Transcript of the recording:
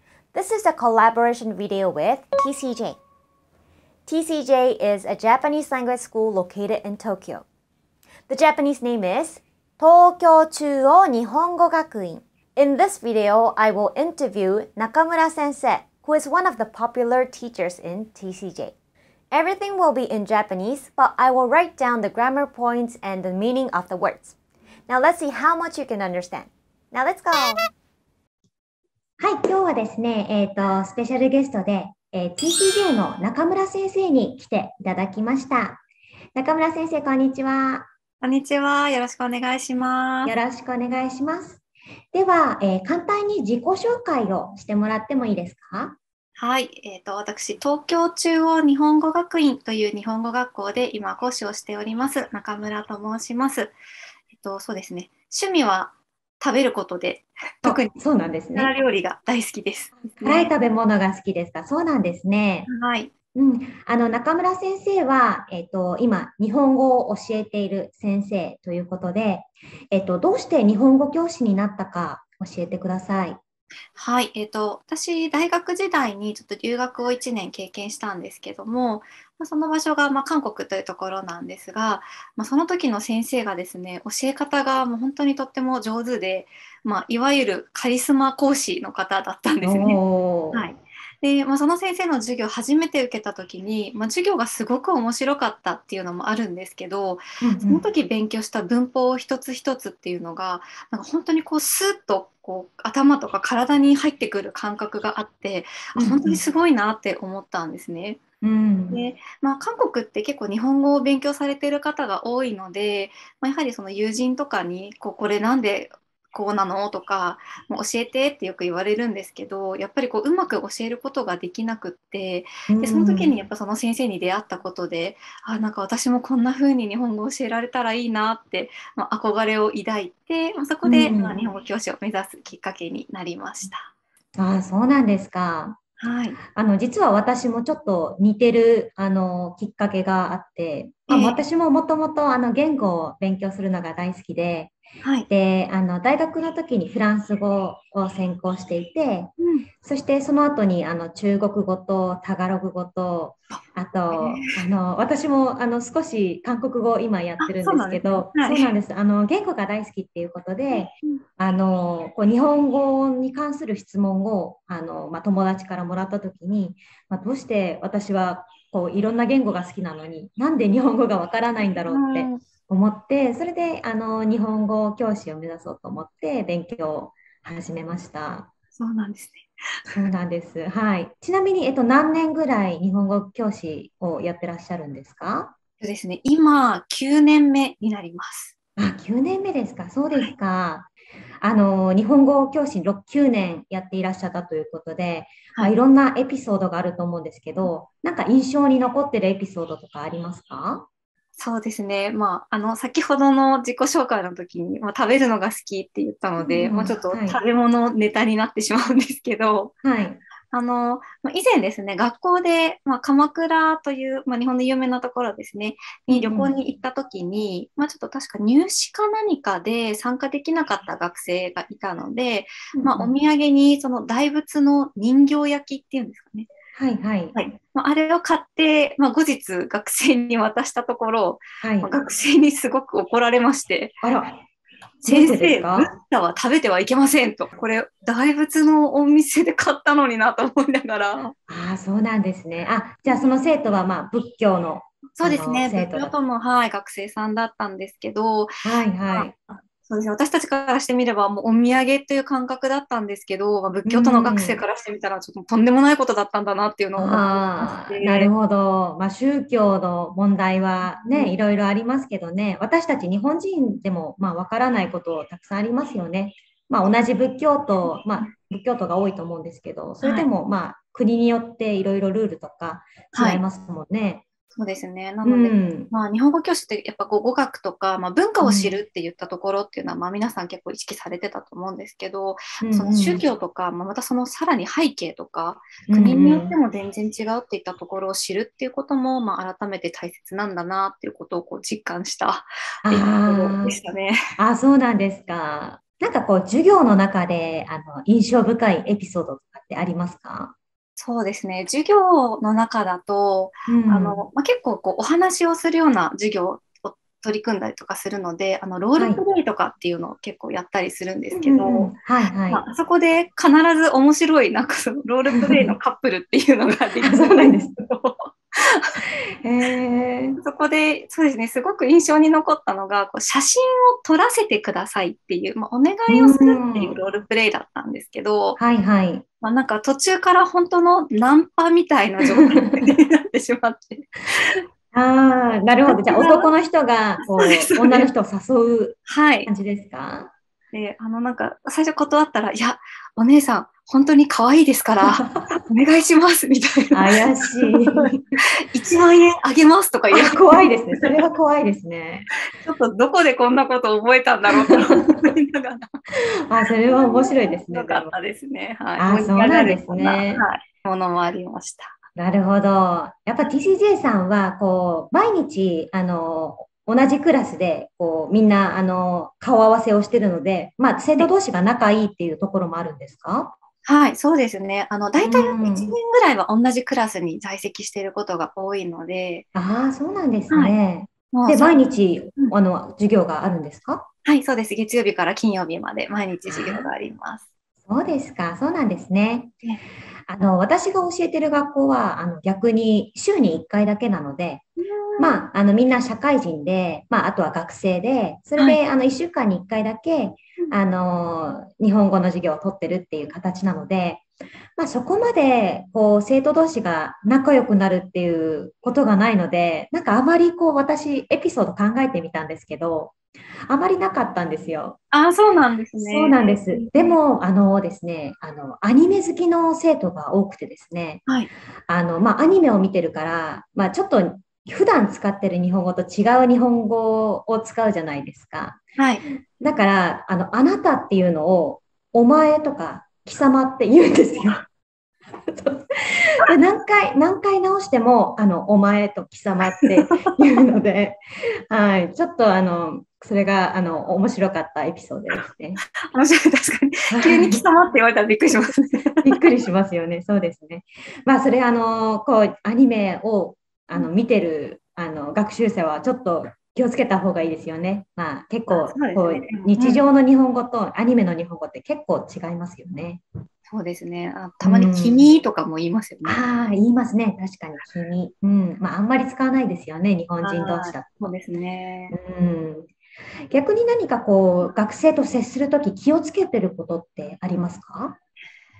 This is a collaboration video with TCJ. TCJ is a Japanese language school located in Tokyo. The Japanese name is Tokyo Chuo Nihongo Gakuin. In this video, I will interview Nakamura Sensei, who is one of the popular teachers in TCJ. Everything will be in Japanese, but I will write down the grammar points and the meaning of the words. Now let's see how much you can understand. Now let's go! はい、今日はですね、えっ、と、スペシャルゲストで、えー TCJ の中村先生に来ていただきました。中村先生、こんにちは。こんにちは。よろしくお願いします。よろしくお願いします。では、えー簡単に自己紹介をしてもらってもいいですか？はい。えっ、と、私、東京中央日本語学院という日本語学校で今講師をしております。中村と申します。えっ、と、そうですね。趣味は食べることで、特にあそうなんです辛ね。料理が大好きです。辛い食べ物が好きですか？そうなんですね。はい。うん、あの中村先生は、えっと、今、日本語を教えている先生ということで、えっと、どうして日本語教師になったか教えてください。はい。えっ、と、私、大学時代にちょっと留学を1年経験したんですけども、まあ、その場所がまあ韓国というところなんですが、まあ、その時の先生がですね、教え方がもう本当にとっても上手で、まあ、いわゆるカリスマ講師の方だったんですね。おーはい。で、まあ、その先生の授業初めて受けた時に、まあ、授業がすごく面白かったっていうのもあるんですけど、うんうん。その時勉強した文法一つ一つっていうのが、なんか本当にこうスーッとこう頭とか体に入ってくる感覚があって、あうんうん。本当にすごいなって思ったんですね。うん。で、まあ、韓国って結構日本語を勉強されてる方が多いので、まあ、やはりその友人とかにこうこれなんでこうなの？とかもう教えてってよく言われるんですけどやっぱりこううまく教えることができなくってでその時にやっぱその先生に出会ったことで、あなんか私もこんな風に日本語を教えられたらいいなって、まあ、憧れを抱いて、まあ、そこで、うんまあ、日本語教師を目指すきっかけになりました。ああ、そうなんですか。はい、あの、実は私もちょっと似てる、あの、きっかけがあって、まあええ。私ももともと、あの、言語を勉強するのが大好きで、はい。で、あの、大学の時にフランス語を専攻していて、うん。そしてその後にあの中国語とタガログ語と、あと、あの私もあの少し韓国語を今やってるんですけど、あそうなんです。あの言語が大好きっていうことで、うん。あのこう日本語に関する質問をあの、まあ、友達からもらった時に、まあ、どうして私はこういろんな言語が好きなのに、なんで日本語がわからないんだろうってうん思って、それであの日本語教師を目指そうと思って勉強を始めました。そうなんですね。そうなんです。はい。ちなみに、えっと、何年ぐらい日本語教師をやってらっしゃるんですか？そうですね、今9年目になります。あ、9年目ですか。そうですか。あの、日本語教師6、9年やっていらっしゃったということで、まあ、はいいろんなエピソードがあると思うんですけど、なんか印象に残ってるエピソードとかありますか？そうですね、まあ、あの先ほどの自己紹介の時に、まあ、食べるのが好きって言ったので、うんもうちょっとはい。食べ物ネタになってしまうんですけど、はい。あのまあ以前ですね、学校で、まあ、鎌倉という、まあ、日本の有名なところですね、に旅行に行った時に、まあ、ちょっと確か入試か何かで参加できなかった学生がいたので、まあ、お土産にその大仏の人形焼きっていうんですかね。はい、はい。はい。まあ、あれを買って、まあ、後日学生に渡したところ、はいまあ。学生にすごく怒られまして、あら、先生、か？ブッダは食べてはいけませんと。これ、大仏のお店で買ったのになと思いながら。ああ、そうなんですね。あ、じゃあその生徒は、まあ、仏教の、そうですね、生徒だ仏教徒の、はい、学生さんだったんですけど、はい、はい。そうですね、私たちからしてみれば、もうお土産という感覚だったんですけど、まあ、仏教徒の学生からしてみたら、ちょっととんでもないことだったんだなっていうのを思いましてああ、なるほど。まあ、宗教の問題はね、うんいろいろありますけどね、私たち日本人でも、まあ、わからないことたくさんありますよね。まあ、同じ仏教徒、まあ、仏教徒が多いと思うんですけど、それでも、まあ、国によっていろいろルールとか違いますもんね。そうですね。なうので、ん。まあ、日本語教師ってやっぱこう語学とか、まあ、文化を知るって言ったところっていうのは、まあ、皆さん結構意識されてたと思うんですけど、その宗教とか、まあ、またそのさらに背景とか、国によっても全然違うっていったところを知るっていうことも、まあ、改めて大切なんだなっていうことをこう実感したエピソードでしたね。ああ、そうなんですか。なんかこう、授業の中で、あの、印象深いエピソードとかってありますか？そうですね。授業の中だと、うんあの、まあ、結構こうお話をするような授業を取り組んだりとかするので、あの、ロールプレイとかっていうのを結構やったりするんですけど。まあ、あそこで必ず面白い、なんかそのロールプレイのカップルっていうのができる そうなんですけど、へーそこで、そうですね、すごく印象に残ったのが、こう写真を撮らせてくださいっていう、まあ、お願いをするっていうロールプレイだったんですけど、はいはい。まあ、なんか途中から本当のナンパみたいな状態になってしまって、ああ、なるほど。じゃあ男の人がこそう女の人を誘うはい。感じですか？で、あの、なんか、最初断ったら、いや、お姉さん、本当に可愛いですから、お願いします、みたいな。怪しい。1万円あげますとか言うあ怖いですね。それは怖いですね。ちょっとどこでこんなこと覚えたんだろうと思いながら。あ、それは面白いですね。よかったですね。はい。あそうなんですねはい。ものもありました。なるほど。やっぱ TCJ さんは、こう、毎日、あの、同じクラスで、こう、みんな、あの、顔合わせをしてるので、まあ、生徒同士が仲いいっていうところもあるんですか？はい、そうですね。あの、大体うん1年ぐらいは同じクラスに在籍していることが多いので、ああ、そうなんですね。で、もうそ毎日う、んあの、授業があるんですか？はい、そうです。月曜日から金曜日まで毎日授業があります。そうですか。そうなんですねね。あの、私が教えてる学校は、あの、逆に週に1回だけなので、まあ、あの、みんな社会人で、まあ、あとは学生で、それで、あの、1週間に1回だけ、あの、日本語の授業を取ってるっていう形なので、まあ、そこまで、こう、生徒同士が仲良くなるっていうことがないので、なんかあまり、こう、私、エピソード考えてみたんですけど、あまりなかったんですよ。あ、そうなんですね。そうなんです。でも、あのですね、あの、アニメ好きの生徒が多くてですね、はい。あの、まあ、アニメを見てるから、まあ、ちょっと普段使ってる日本語と違う日本語を使うじゃないですか。はい。だから、あの、あなたっていうのを、お前とか貴様って言うんですよ。で何回、何回直しても、あの、お前と貴様って言うので、はい、ちょっとあの、それが、あの、面白かったエピソードですね。面白い、確かに。急に貴様って言われたらびっくりしますね。びっくりしますよね。そうですね。まあ、それ、あの、こう、アニメを、あの、見てる、あの、学習生は、ちょっと気をつけた方がいいですよね。まあ、結構、こう、日常の日本語とアニメの日本語って結構違いますよね。そうですね。あたまに君とかも言いますよね。ああ、言いますね。確かに、君。うん。まあ、あんまり使わないですよね。日本人同士だと。そうですね。うん。逆に何かこう、学生と接するとき気をつけてることってありますか？